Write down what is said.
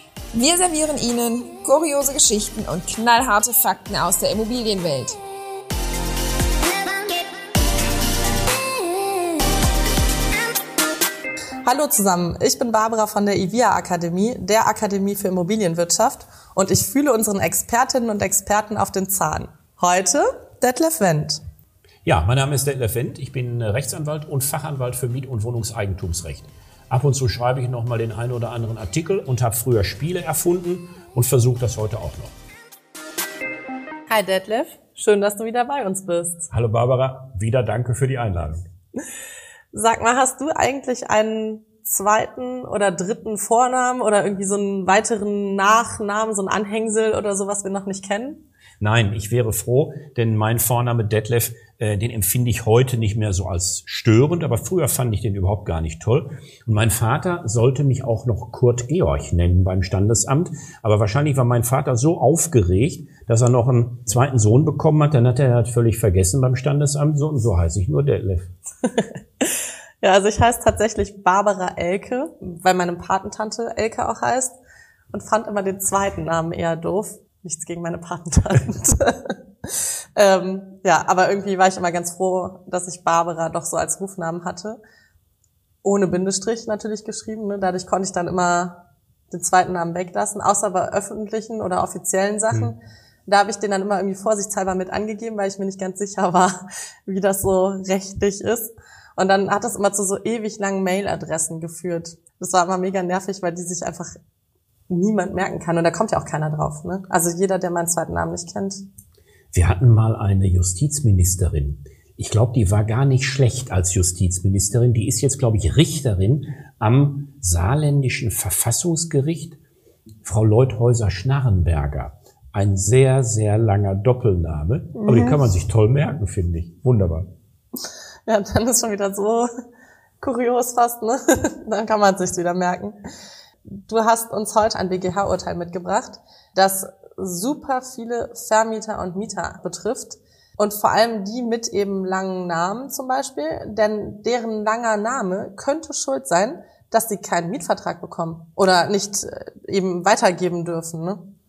Wir servieren Ihnen kuriose Geschichten und knallharte Fakten aus der Immobilienwelt. Hallo zusammen, ich bin Barbara von der EVIA Akademie, der Akademie für Immobilienwirtschaft und ich fühle unseren Expertinnen und Experten auf den Zahn. Heute Detlef Wendt. Ja, mein Name ist Detlef Wendt. Ich bin Rechtsanwalt und Fachanwalt für Miet- und Wohnungseigentumsrecht. Ab und zu schreibe ich noch mal den einen oder anderen Artikel und habe früher Spiele erfunden und versuche das heute auch noch. Hi Detlef, schön, dass du wieder bei uns bist. Hallo Barbara, wieder danke für die Einladung. Sag mal, hast du eigentlich einen zweiten oder dritten Vornamen oder irgendwie so einen weiteren Nachnamen, so ein Anhängsel oder so, was wir noch nicht kennen? Nein, ich wäre froh, denn mein Vorname Detlef, den empfinde ich heute nicht mehr so als störend, aber früher fand ich den überhaupt gar nicht toll. Und mein Vater sollte mich auch noch Kurt Georg nennen beim Standesamt, aber wahrscheinlich war mein Vater so aufgeregt, dass er noch einen zweiten Sohn bekommen hat, dann hat er halt völlig vergessen beim Standesamt, so und so heiße ich nur Detlef. ja, also ich heiße tatsächlich Barbara Elke, weil meine Patentante Elke auch heißt und fand immer den zweiten Namen eher doof. Nichts gegen meine Patentante. ähm, ja, aber irgendwie war ich immer ganz froh, dass ich Barbara doch so als Rufnamen hatte. Ohne Bindestrich natürlich geschrieben. Ne? Dadurch konnte ich dann immer den zweiten Namen weglassen, außer bei öffentlichen oder offiziellen Sachen. Mhm. Da habe ich den dann immer irgendwie vorsichtshalber mit angegeben, weil ich mir nicht ganz sicher war, wie das so rechtlich ist. Und dann hat das immer zu so ewig langen Mailadressen geführt. Das war immer mega nervig, weil die sich einfach niemand merken kann. Und da kommt ja auch keiner drauf. Ne? Also jeder, der meinen zweiten Namen nicht kennt. Wir hatten mal eine Justizministerin. Ich glaube, die war gar nicht schlecht als Justizministerin. Die ist jetzt, glaube ich, Richterin am saarländischen Verfassungsgericht. Frau Leuthäuser-Schnarrenberger. Ein sehr, sehr langer Doppelname. Aber mhm. den kann man sich toll merken, finde ich. Wunderbar. Ja, dann ist schon wieder so kurios fast, ne? dann kann man sich wieder merken. Du hast uns heute ein BGH-Urteil mitgebracht, das super viele Vermieter und Mieter betrifft. Und vor allem die mit eben langen Namen zum Beispiel, denn deren langer Name könnte schuld sein, dass sie keinen Mietvertrag bekommen oder nicht äh, eben weitergeben dürfen. Ne?